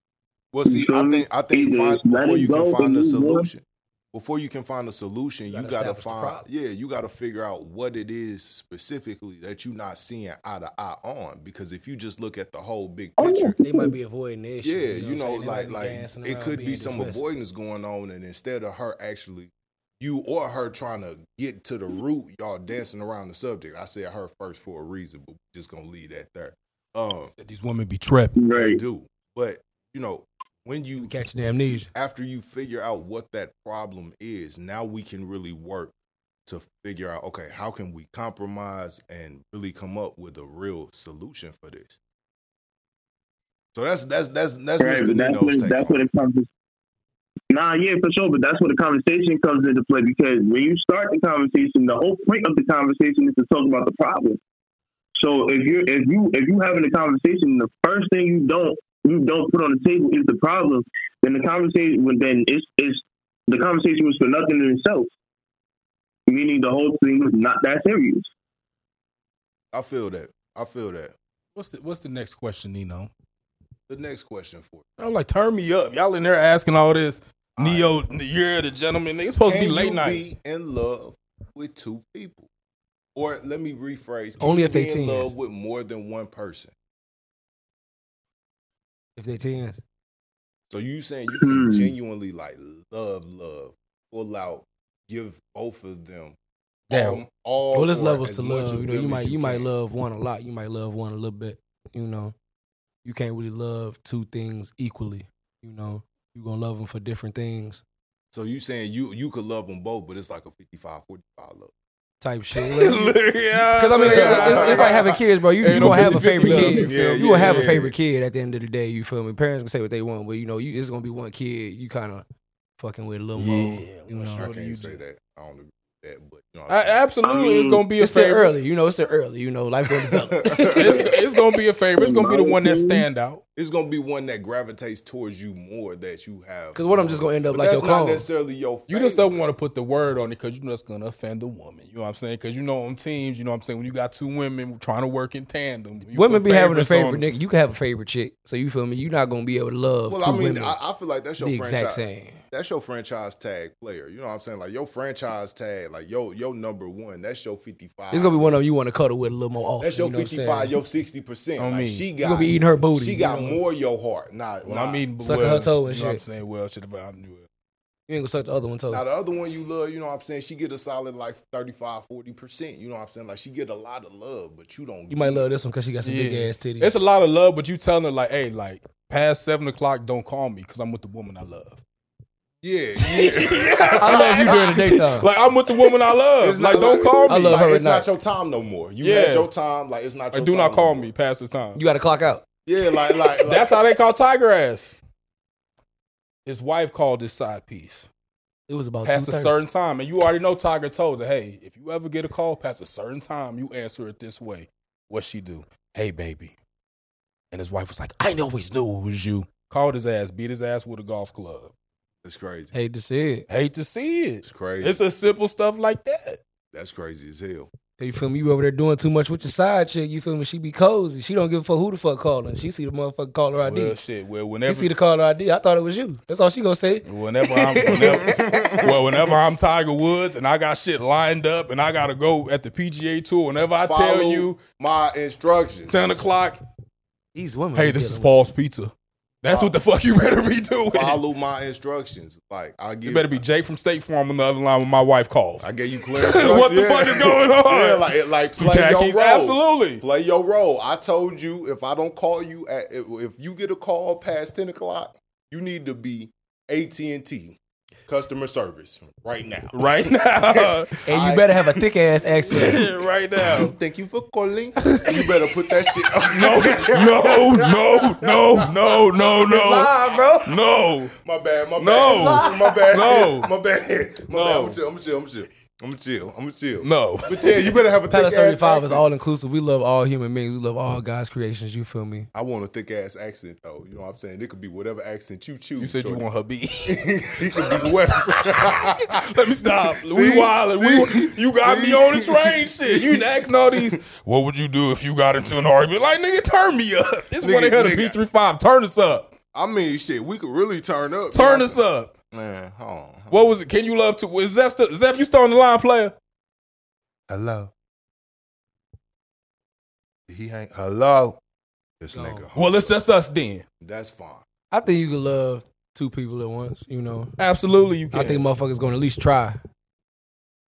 Well, see, feel I me? think I think Either find, let before it you go can or find a move on. solution, before you can find a solution, you gotta gotta, establish the find problem. yeah, you gotta figure out what it is specifically that you're not seeing eye to eye on. Because if you just look at the whole big Oh, yeah. picture, They might be avoiding the issue. yeah, you what I'm know, saying? They like might like be dancing it around could be being some dismissive. avoidance going on, and instead of her actually, you or her trying to get to the root, y'all dancing around the subject. I said her first for a reason, but we're just gonna leave that there. Um, That These women be trapping. they right? do, but you know when you Catching amnesia. after you figure out what that problem is, now we can really work to figure out okay, how can we compromise and really come up with a real solution for this. So that's that's that's that's right. Mr. But that's what Nino's it- take that's on what it. it comes. Nah, yeah, for sure. But that's where the conversation comes into play because when you start the conversation, the whole point of the conversation is to talk about the problem. So if you're if you if you having a conversation, the first thing you don't you don't put on the table is the problem. Then the conversation well, then it's it's the conversation was for nothing in itself. Meaning the whole thing was not that serious. I feel that. I feel that. What's the What's the next question, Nino? The next question for you. I'm like, turn me up. Y'all in there asking all this. All right. Neo, you're the gentleman. It's supposed Can to be late you night. Be in love with two people, or let me rephrase. can Only you if they be in teens. love with more than one person. If they tens. So you saying you can Hmm. genuinely like love, love, full out, give both of them Damn. all, all Well, there's or levels as to much love. of You know, them you as might you might can. love one a lot. You might love one a little bit. You know, you can't really love two things equally. You know, you gonna love them for different things. So you saying you you could love them both, but it's like a 55, 45 love. Type shit. Because Because I mean, it's, it's- it's like having kids, bro. You, Ain't you no gonna have a 50-50 favorite love, kid. you feel You me? gonna have a Yeah. favorite kid at the end of the day. You feel me? Parents can say what they want, but you know, you it's gonna be one kid. You kind of fucking with a little more. You I'm know, sure I what do can't you say do? that. I don't agree with that, but you know, what I, I'm saying? absolutely, it's Mm. gonna be a It's still favorite. early. You know, it's still early. You know, life gonna develop. it's, it's gonna be a favorite. It's gonna be the one that stand out. it's gonna be one that gravitates towards you more that you have. Because what I'm just gonna end up But like that's your not clone. necessarily your. You just don't favorite. want to put the word on it because you know it's gonna offend a woman. You know what I'm saying? Because you know on teams, you know what I'm saying when you got two women trying to work in tandem, you women put be having a favorites on favorite them. nigga. You can have a favorite chick. So you feel me? You're not gonna be able to love Well, two I mean, women I, I feel like that's your the franchise. exact same. that's your franchise tag player. You know what I'm saying? Like your franchise tag, like yo, your number one. That's your 55. It's gonna be one of them you want to cuddle with a little more often. That's your you know what I'm 55. saying? Your 60. percent On Like me. she got. You gonna be eating her booty. She you got know? more your heart. Nah, Well, nah. I mean, Sucking well, her toe and you know what I'm shit. saying? Well, shit, if I'm doing You ain't gonna suck the other one toe. Now the other one you love, you know what I'm saying? She get a solid like 35, 40 percent. You know what I'm saying? Like she get a lot of love, but you don't. You might get- love this one because she got some big ass titties. It's a lot of love, but you telling her like, hey, like past seven o'clock, don't call me because I'm with the woman I love. Yeah, yeah. I love you during the daytime. Like I'm with the woman I love. It's not like don't call me. I love like, her at It's not night. your time no more. You Yeah. had your time. Like it's not. Like your do time not no call more. me past the time. you got to clock out. Yeah, like like, like That's how they call Tiger ass. His wife called his side piece It was about past a 2:30. certain time, and you already know Tiger told her, "Hey, if you ever get a call past a certain time, you answer it this way." What she do? Hey, baby. And his wife was like, "I always knew it was you." Called his ass, beat his ass with a golf club. That's crazy. Hate to see it. Hate to see it. It's crazy. It's a simple stuff like that. That's crazy as hell. You feel me? You over there doing too much with your side chick. You feel me? She be cozy. She don't give a fuck who the fuck calling. She see the motherfucker caller ID. Well, shit. Well, she whenever see the caller ID. I thought it was you. That's all she gonna say. Whenever I'm, whenever, well, whenever I'm Tiger Woods and I got shit lined up and I gotta go at the PGA Tour, whenever I tell Follow you my instructions. ten o'clock, These women. hey, be this is killing Paul's Pizza. That's what the fuck you better be doing. Follow my instructions. Like I give. You better be Jay from State Farm on the other line when my wife calls. I gave you clear. What the instructions. fuck is going on? Yeah, like like Some play khakis, your role. absolutely. Play your role. I told you if I don't call you at if, if you get a call past ten o'clock, you need to be AT and T customer service right now. right now, me. And you better have a thick ass accent. right now. Thank you for calling. you better put that shit. Up. No, no, no, no, no, no, no, Live, bro. no. My bad. My No. bad. My bad. No. My bad. My bad. No. I'm chill. I'm chill. I'm chill. I'm chill. I'm chill. No. But yeah, you better have a thick Palace ass 35 is accent. all inclusive. We love all human beings. We love all God's creations. You feel me? I want a thick ass accent though. You know what I'm saying? It could be whatever accent you choose. You said you shorty. want her B. it could be whatever. Let me stop. we See? wildin'. See? We, you got See? me on the train shit. You ain't asking all these. What would you do if you got into an argument? Like, nigga, turn me up. It's Nigga, one here nigga. to B35. Turn us up. I mean, shit, we could really turn up. Turn us up. man. Hold on. hold on. What was it? Can you love to? Was Zeph, still, Zeph, you still on the line, player? Hello. He ain't. Hello. This No. nigga. Well, it's just us then. That's fine. I think you can love two people at once. You know, Absolutely, you can. I think motherfuckers gonna at least try.